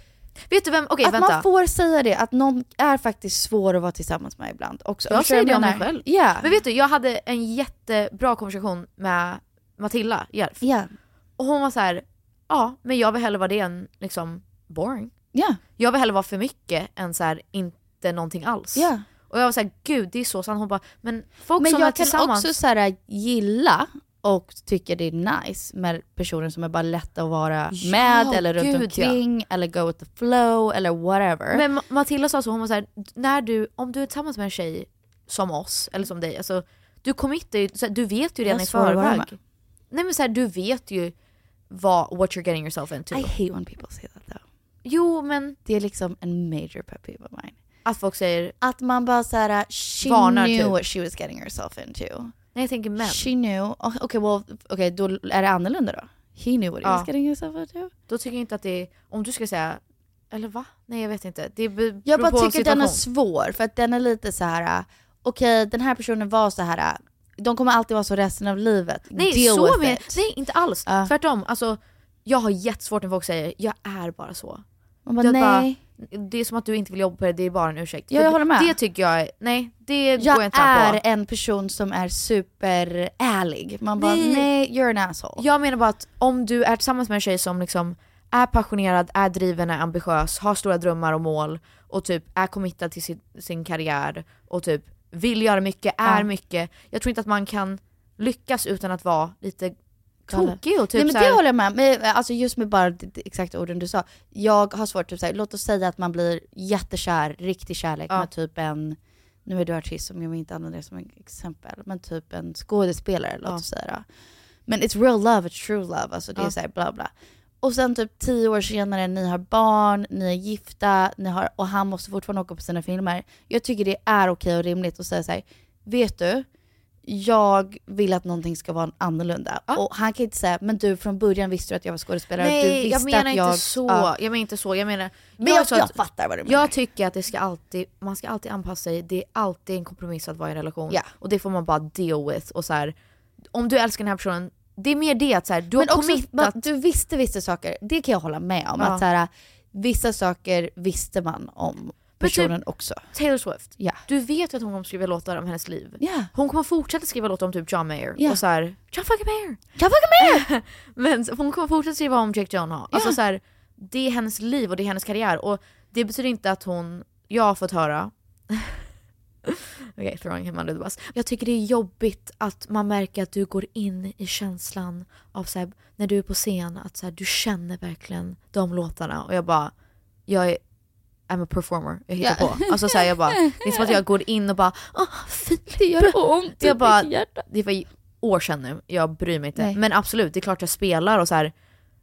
vet du vem, okej att vänta. man får säga det, att någon är faktiskt svår att vara tillsammans med ibland också. Jag Förstår du säger det vad om jag mig menar? själv. Ja. Men vet du, jag hade en jättebra konversation med Matilda Järf. Ja. Och hon var så här, ja men jag vill hellre vara det än liksom boring. Ja. Jag vill hellre vara för mycket än så här inte någonting alls. Ja. Och jag var så här, gud det är så sant. Hon bara, men folk Men som är jag kan tillsammans. också så här, äh, gilla och tycka det är nice med personer som är bara lätta att vara Ja, med eller runt gud, omkring eller go with the flow eller whatever. Men Ma- Matilda sa så, hon var så här, när du, om du är tillsammans med en tjej som oss, eller som dig, alltså du committar ju, så här, du vet ju redan Jag i svor att vara förväg. med. Nej men så här, du vet ju vad, what you're getting yourself into. I hate when people say that though. Jo men Det är liksom en major pet peeve of mine. att folk säger, Att man bara såhär, she Varnar knew typ. what she was getting herself into. nej jag tänker män. She knew, Ah, okej okay, well, okay, då är det annorlunda då? He knew what he Ja. was getting herself into. Då tycker jag inte att det är, om du ska säga, eller va? Nej jag vet inte. Det be- beror Jag bara på tycker att den är situation. svår för att den är lite så här. äh, okej den här personen var så här. äh, de kommer alltid vara så resten av livet. Nej, Deal så with med, it. nej inte alls. Ja. Tvärtom. Alltså, jag har jättesvårt när folk säger jag är bara så. Man bara Du vet bara, nej, det är som att du inte vill jobba på det, det är bara en ursäkt. Ja, jag För håller med. Det tycker jag är, nej det går jag jag inte med är på. en person som är superärlig. Man bara Nej. nej, you're an asshole. Jag menar bara att om du är tillsammans med en tjej som liksom är passionerad, är driven, är ambitiös, har stora drömmar och mål och typ är committad till sin, sin karriär och typ vill göra mycket, är Ja. mycket. Jag tror inte att man kan lyckas utan att vara lite Galen. tokig och typ Nej men så här- det håller jag med men, alltså just med bara de, de exakta orden du sa. Jag har svårt, typ, såhär, låt oss säga att man blir jättekär, riktig kärlek Ja. med typ en, nu är du artist som jag vill inte använda det som ett exempel, men typ en skådespelare låt Ja. oss säga då. Men it's real love, it's true love, alltså det är Ja. såhär bla bla. Och sen typ tio år senare, ni har barn, ni är gifta, ni har, och han måste fortfarande åka på sina filmer. Jag tycker det är okej och rimligt att säga såhär, vet du, jag vill att någonting ska vara annorlunda. Och han kan inte säga, men du från början visste du att jag var skådespelare. du Nej, visste jag menar att jag, inte så. Ja. Jag menar inte så. Jag menar... Men jag- sa jag att- fattar vad du menar. Jag tycker att det ska alltid, man ska alltid anpassa sig. Det är alltid en kompromiss att vara i en relation. Ja. Och det får man bara deal with. Och så här, om du älskar den här personen, det är mer det att så här, du men har också, man, committat. du visste vissa saker, det kan jag hålla med om. Ja. Att så här, vissa saker visste man om typ personen också. Taylor Swift, Ja. du vet ju att hon kommer skriva låtar om hennes liv. Ja. Hon kommer fortsätta skriva låtar om typ John Mayer Ja. och så här, John fucking Mayer! Kan jag med? Men hon kommer fortsätta skriva om Jake Gyllenhaal. Alltså så här, det är hennes liv och det är hennes karriär. Och det betyder inte att hon, jag har fått höra, okej throwing him under the bus. Jag tycker det är jobbigt att man märker att du går in i känslan av så här, när du är på scen, att så här, du känner verkligen de låtarna. Och jag bara, jag är I'm a performer, jag hittar Ja. på. Alltså så här, jag bara, det är som att jag går in och bara Åh, fint, det gör ont i Jag bara, mitt hjärta." det var ju år sedan nu, jag bryr mig inte. Nej. Men absolut, det är klart jag spelar och så här.